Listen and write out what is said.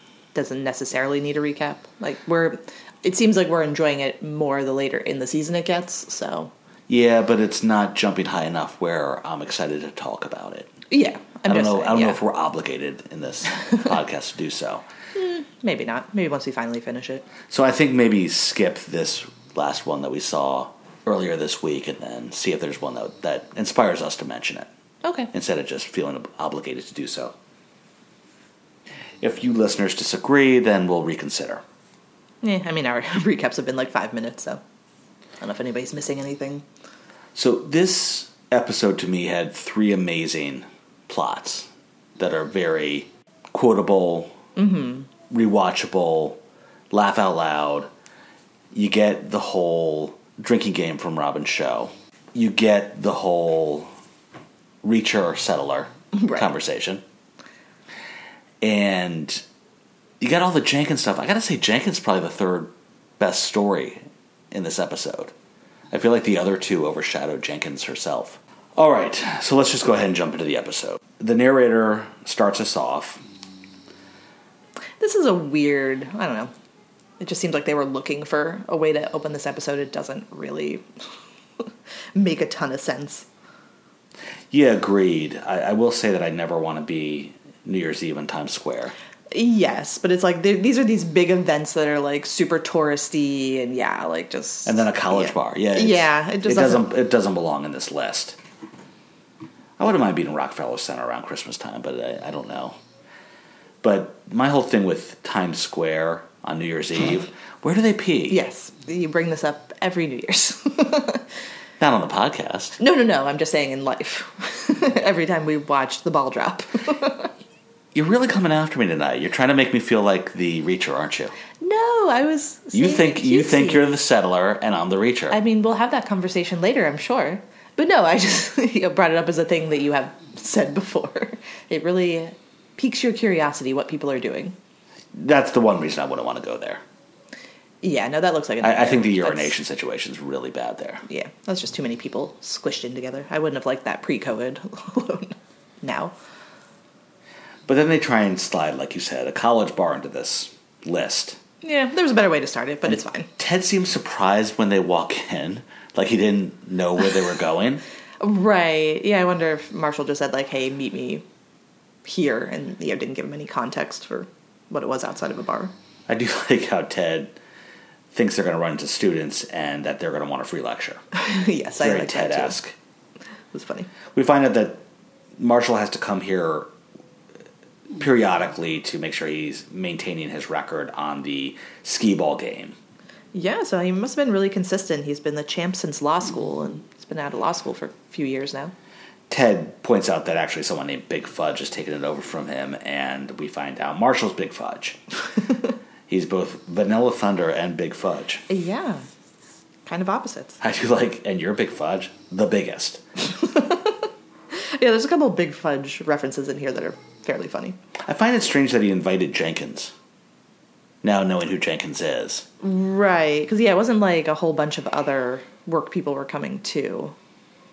doesn't necessarily need a recap. Like we're. It seems like we're enjoying it more the later in the season it gets. So yeah, but it's not jumping high enough where I'm excited to talk about it. yeah, I'm I'm I do not just know. saying, I don't yeah. know if we're obligated in this podcast to do so. maybe not. Maybe once we finally finish it. So I think maybe skip this last one that we saw earlier this week, and then see if there's one that that inspires us to mention it. Okay. instead of just feeling ob- obligated to do so. If you listeners disagree, then we'll reconsider. Yeah, I mean our recaps have been like five minutes, so I don't know if anybody's missing anything. So, this episode to me had three amazing plots that are very quotable, rewatchable, laugh out loud. You get the whole drinking game from Robin Show, you get the whole reacher or settler Right. conversation. And you got all the Jenkins stuff. I gotta say, Jenkins is probably the third best story in this episode. I feel like the other two overshadowed Jenkins herself. All right, so let's just go ahead and jump into the episode. The narrator starts us off. This is a weird, I don't know. It just seems like they were looking for a way to open this episode. It doesn't really make a ton of sense. Yeah, agreed. I, I will say that I never want to be New Year's Eve in Times Square. Yes, but it's like they- these are these big events that are like super touristy and yeah, like just and then a college yeah. bar. Yeah, it's- yeah, it, doesn't, it doesn't belong in this list. I wouldn't mind being in Rockefeller Center around Christmas time, but I, I don't know. But my whole thing with Times Square on New Year's Eve, where do they pee? Yes, you bring this up every New Year's. Not on the podcast. no, no, no. I'm just saying in life. every time we watched the ball drop. You're really coming after me tonight. You're trying to make me feel like the reacher, aren't you? no, I was. You saying think you think cutesy. you're the settler and I'm the reacher. I mean, we'll have that conversation later, I'm sure. But no, I just you know, brought it up as a thing that you have said before. It really piques your curiosity what people are doing. That's the one reason I wouldn't want to go there. Yeah, no, that looks like an. I, I think the urination situation's really bad there. yeah, that's just too many people squished in together. I wouldn't have liked that pre-COVID alone. now, But then they try and slide, like you said, a college bar into this list. yeah, there was a better way to start it, but it's fine. Ted seems surprised when they walk in, like he didn't know where they were going. Right? Yeah, I wonder if Marshall just said like, "Hey, meet me here," and you know, didn't give him any context for what it was outside of a bar. I do like how Ted thinks they're going to run into students and that they're going to want a free lecture. yes, I Very like Ted that too. esque. It was funny. We find out that Marshall has to come here periodically to make sure he's maintaining his record on the skee ball game. Yeah, so he must have been really consistent. He's been the champ since law school, and he's been out of law school for a few years now. Ted points out that actually someone named Big Fudge has taken it over from him, and we find out Marshall's Big Fudge. He's both Vanilla Thunder and Big Fudge. Yeah, kind of opposites. I do like, and you're Big Fudge, the biggest. Yeah, there's a couple of Big Fudge references in here that are fairly funny. I find it strange that he invited Jenkins. Now knowing who Jenkins is, Right, because yeah, it wasn't like a whole bunch of other work people were coming to.